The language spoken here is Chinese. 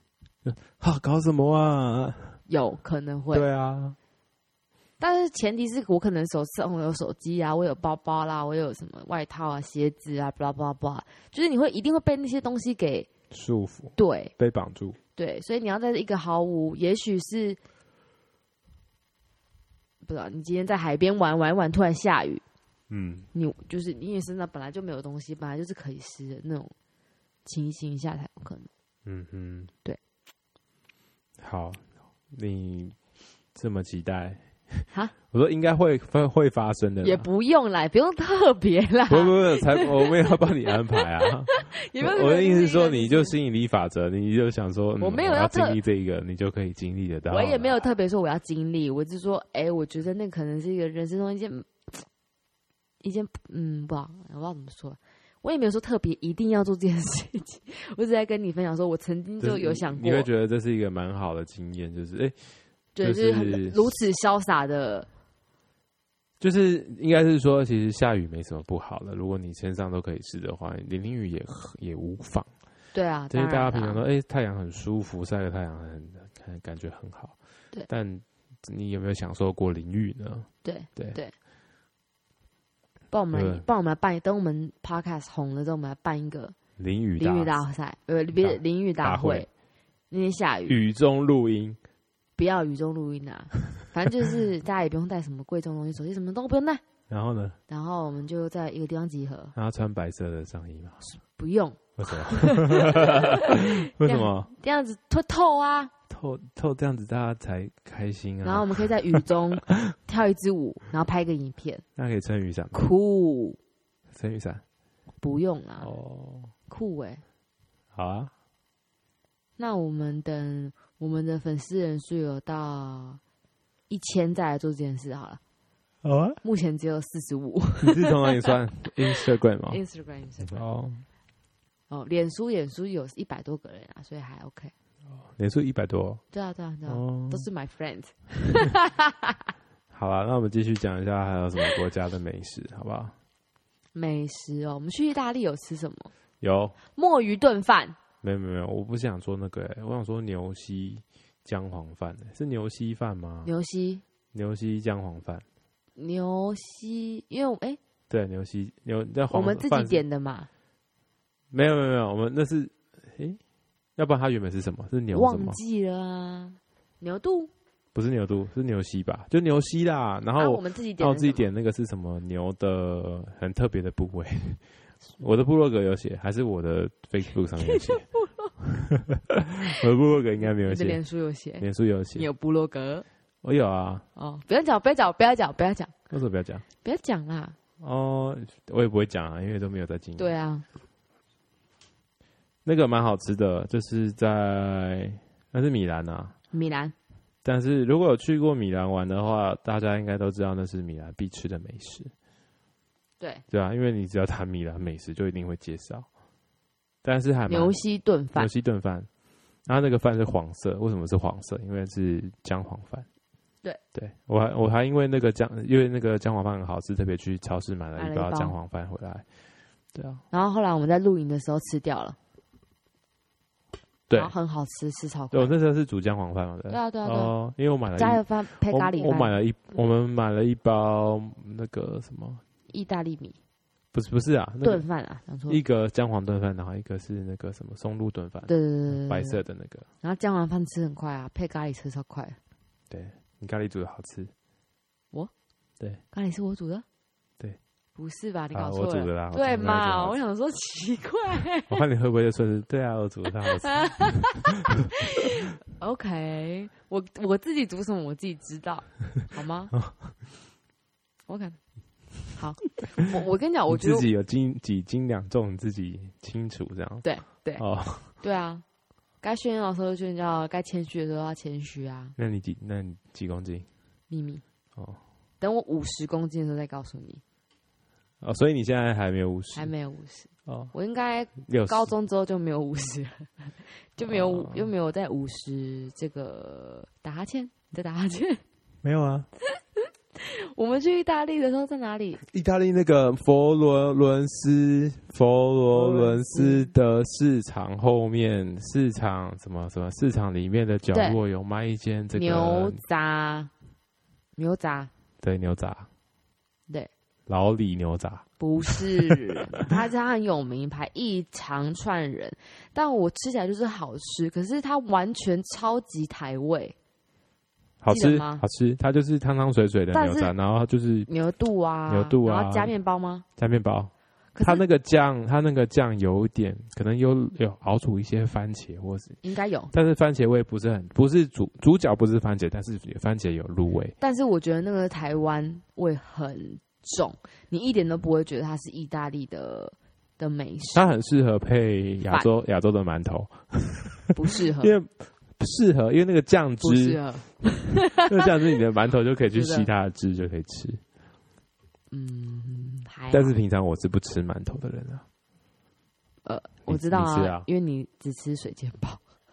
啊，搞什么啊？有可能会，对啊，但是前提是我可能手上我有手机啊，我有包包啦，我有什么外套啊、鞋子啊，blah blah blah，就是你会一定会被那些东西给束缚对被绑住，对，所以你要在一个毫无，也许是不知道你今天在海边玩玩一玩，突然下雨，嗯，你就是因为身上本来就没有东西，本来就是可以湿的那种情形下才有可能。嗯哼，对。好，你这么期待哈？ 我说应该会会会发生的啦，也不用啦，不用特别啦。啊不不不，才我没有要帮你安排 啊。也不用特别我的意思是说，就是你就吸引力法则，你就想说，嗯我没有我要要经特历这个，你就可以经历得到啦。我也没有特别说我要经历，我只说，哎、我觉得那可能是一个人生中一件一件，嗯，不好，我不知道怎么说。我也没有说特别一定要做这件事情，我只是在跟你分享说，我曾经就是就你有想你过，会觉得这是一个蛮好的经验，就是哎、对，就就是很是如此潇洒的，就是应该是说，其实下雨没什么不好的。如果你身上都可以湿的话，淋淋雨也也无妨。对啊，就当是大家然平啦常说，哎、太阳很舒服，晒个太阳很很感觉很好。对但你有没有享受过淋雨呢？对对对。帮我们来对帮我们来办，等我们 podcast 红了之后，我们来办一个淋雨淋雨大赛，呃，不是大淋雨大大会会。那天下雨，雨中录音，不要雨中录音啊！ 反正就是大家也不用带什么贵重东西，手机什么都不用带。然后呢，然后我们就在一个地方集合，让他穿白色的上衣嘛？不用为什么？ 为什么这样子会透啊。透透这样子大家才开心啊？然后我们可以在雨中跳一支舞，然后拍一个影片，那可以撑雨伞吗？酷，撑雨伞不用啊，哦，酷哎、好啊，那我们等我们的粉丝人数有到一千再来做这件事好了。好啊，目前只有四十五你是从哪里算？Instagram 哦吗？ ，Instagram 是吧哦，哦，脸书脸书有一百多个人啊，所以还 OK。人数一百多对啊，对啊，对啊，哦都。是 my friend。s 好了，那我们继续讲一下还有什么国家的美食，好不好？美食哦，我们去意大利有吃什么？有，墨鱼炖饭，没有没有没有，我不想说那个、欸，我想说牛膝姜黄饭、欸，是牛膝饭吗？牛膝牛膝姜黄饭，牛膝，因为我哎、对，牛膝牛那我黄们自己饭是点的嘛，没有没有没有，我们那是诶、要不然它原本是什么？是牛什忘么？记了啊。牛肚，不是牛肚，是牛膝吧？就牛膝啦。然啊，后我们自己然点，后自己，点那个是什么牛的很特别的部位， 我的部落格有写，还是我的 Facebook 上 面有写？我的部落格应该没有你的写脸，书有写，脸书有你写，有部落格我有啊，哦，不要讲，不要讲，不要讲，不要讲，为什么不要讲？不要讲啦。哦，我也不会讲啊，因为都没有在经营。对，啊，那个蛮好吃的，就是在那是米兰啊。米兰但是如果有去过米兰玩的话，大家应该都知道那是米兰必吃的美食，对对啊，因为你只要谈米兰美食，就一定会介绍。但是还蛮牛膝炖饭牛，西炖饭，然后那个饭是黄色，为什么是黄色？因为是姜黄饭。对，对我还我还因为那个姜，因为那个姜黄饭很好吃，特别去超市买了买了一一包包姜黄饭回来。对啊，然后后来我们在露营的时候吃掉了，对然后很好吃，吃超对，快我。那时候是煮姜黄饭嘛，对对啊，对啊，对啊，哦，因为我买了一加油饭配咖喱我，我买饭，嗯了一，我们买了一包那个什么，意大利米不是不是啊，那个炖饭啊，讲错了。一个姜黄炖饭，然后一个是那个什么松露炖饭，对对对对对，白对色的那个，然后姜黄饭吃很快啊，配咖喱吃超快。你咖喱煮的好吃咖喱是我煮的？对，不是吧？你啊，搞我错煮了。的啦，对我煮的那嘛？种好我吃想说奇怪。我看你会不会就顺势，对啊，我煮的它好吃， OK，我我自己煮什么我自己知 道，好吗？OK，好， 我我跟你讲， 我你觉得自己有斤几斤两重，你自己清楚这样。对对哦，对啊，该炫耀的时候就炫耀，该谦虚的时候要谦虚啊，那你几那你几公斤？秘密。哦等我五十公斤的时候再告诉你，哦，所以你现在还没有五十还没有五十，哦，我应该六十高中之后就没有五十， 就没有、哦又没有在五十这个打哈欠，你在打哈欠。 没有啊？我们去意大利的时候在哪里？意大利那个佛罗伦斯，佛罗伦斯的市场后面，市场什么什么市场里面的角落有卖一间这个牛杂，牛杂对牛杂，对老李牛杂，不是， 它它很有名牌，一长串人，但我吃起来就是好吃，可是它完全超级台味，好记吃得吗好吃，它就是汤汤水水的牛杂，但然后就是牛肚啊，牛肚啊然后加面包吗？加面包。可它是那个酱，它那个酱有点可能有有熬煮一些番茄，或是应该有，但是番茄味不是很不是主主角不是番茄，但是番茄有入味。但是我觉得那个台湾味很重，你一点都不会觉得它是意大利的的美食，它很适合配亚洲亚洲的馒头，不适合因，为适合，因为那个酱嗯不适汁，合，啊那个酱汁你的馒头就可以去是的吸它的汁就可以 吃。嗯，还好但是平常我是不吃馒头的人啊。呃，你我知道你啊，吃啊因为你只吃水煎包。